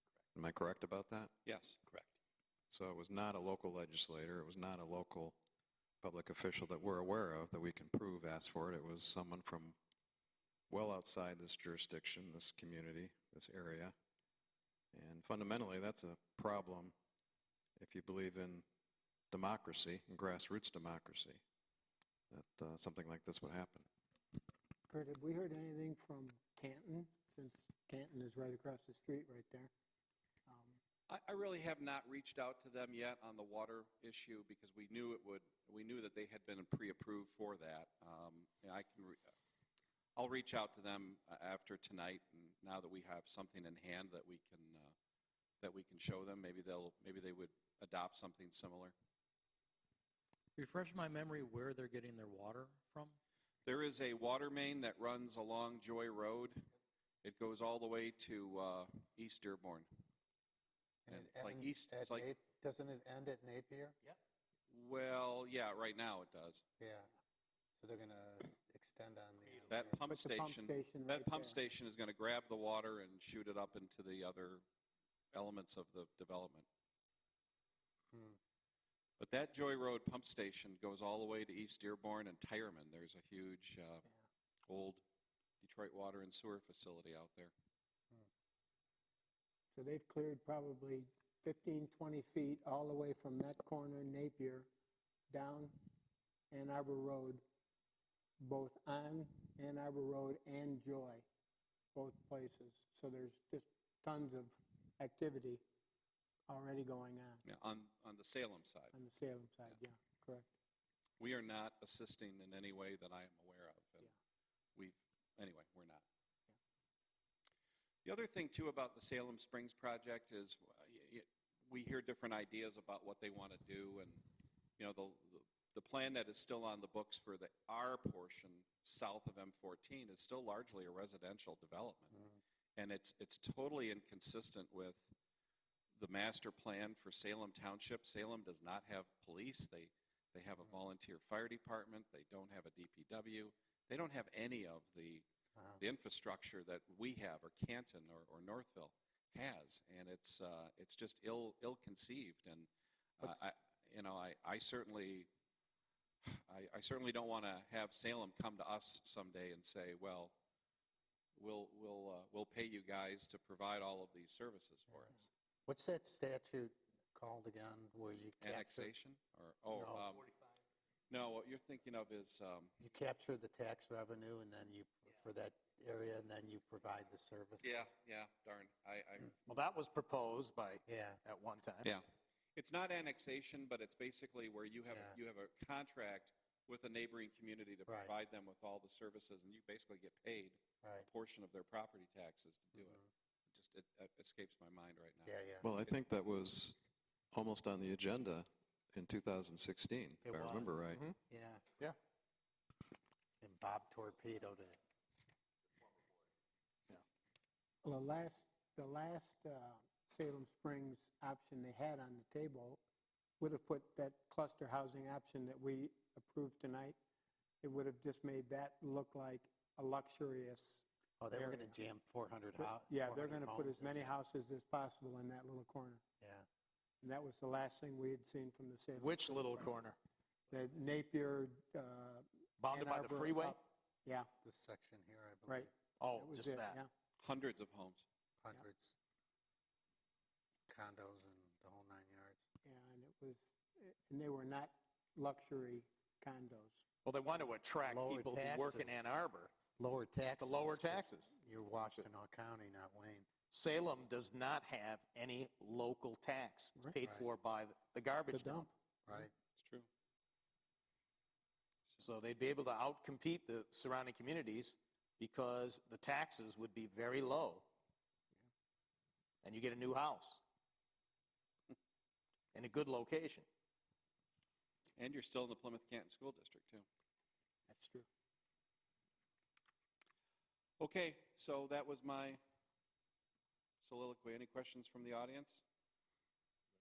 Am I correct about that? Yes, correct. So it was not a local legislator, it was not a local public official that we're aware of that we can prove asked for it. It was someone from well outside this jurisdiction, this community, this area. And fundamentally, that's a problem if you believe in democracy, and grassroots democracy, that uh, something like this would happen. Kurt, have we heard anything from Canton, since Canton is right across the street right there? Um, I, I really have not reached out to them yet on the water issue because we knew it would, we knew that they had been pre-approved for that. Um, and I can, re- I'll reach out to them uh, after tonight and now that we have something in hand that we can, uh, that we can show them, maybe they'll, maybe they would adopt something similar. Refresh my memory where they're getting their water from? There is a water main that runs along Joy Road. It goes all the way to, uh, East Dearborn. And it it's like ends east- at it's like- Nap- Doesn't it end at Napier? Well, yeah, right now it does. Yeah. So they're going to extend on the. That Napier. pump But the pump station, station that right pump there. station is going to grab the water and shoot it up into the other elements of the development. Hmm. But that Joy Road pump station goes all the way to East Dearborn and Tyerman. There's a huge, uh, old Detroit water and sewer facility out there. So they've cleared probably 15, 20 feet all the way from that corner Napier down Ann Arbor Road, both on Ann Arbor Road and Joy, both places. So there's just tons of activity already going on Yeah, on, on the Salem side. on the Salem side, yeah, correct. We are not assisting in any way that I am aware of. and We've, anyway, we're not. The other thing too about the Salem Springs project is uh, y- y- we hear different ideas about what they want to do and, you know, the, the- the plan that is still on the books for the R portion south of M14 is still largely a residential development. Mhm. And it's, it's totally inconsistent with the master plan for Salem Township. Salem does not have police. They, they have a Mhm. volunteer fire department. They don't have a DPW. They don't have any of the, Uh-huh. the infrastructure that we have or Canton or, or Northville has. And it's, uh, it's just ill, ill-conceived. And uh, What's- I, you know, I, I certainly, I, I certainly don't want to have Salem come to us someday and say, well, we'll, we'll, uh, we'll pay you guys to provide all of these services for us. What's that statute called again where you capture, Annexation or, oh, Mm-hmm. No. um, no, what you're thinking of is, um, you capture the tax revenue and then you, for that area, and then you provide the service? yeah, yeah, darn, I, I, Well, that was proposed by, Yeah. at one time. Yeah. it's not annexation, but it's basically where you have, Yeah. you have a contract with a neighboring community to Right. provide them with all the services and you basically get paid a Right. portion of their property taxes to do it. Mhm. Just, it uh, escapes my mind right now. Yeah, yeah. Well, I think that was almost on the agenda in 2016, if It I remember was. right. Yeah. Yeah. And Bob torpedoed it. Well, the last, the last uh, Salem Springs option they had on the table would have put that cluster housing option that we approved tonight, it would have just made that look like a luxurious. Oh, they were Area. going to jam 400 hou- Yeah, they're going 400 to put homes as in many there. houses as possible in that little corner. Yeah. And that was the last thing we had seen from the Salem. Which little corner? The Napier. uh, Bounded Ann by the Arbor freeway? up- Yeah, This section here, I believe. Right. Oh, that was just it, that. yeah. Hundreds of homes. hundreds, condos and the whole nine yards. And it was, and they were not luxury condos. Well, they want to attract Lower people who work in taxes. Ann Arbor, Lower the taxes. lower but taxes. You're Washtenaw County, not Wayne. Salem does not have any local tax. It's Right. paid Right. for by the garbage dump. Right. It's true. So they'd be able to outcompete the surrounding communities because the taxes would be very low. And you get a new house in a good location. And you're still in the Plymouth Canton School District, too. That's true. Okay, so that was my soliloquy. Any questions from the audience?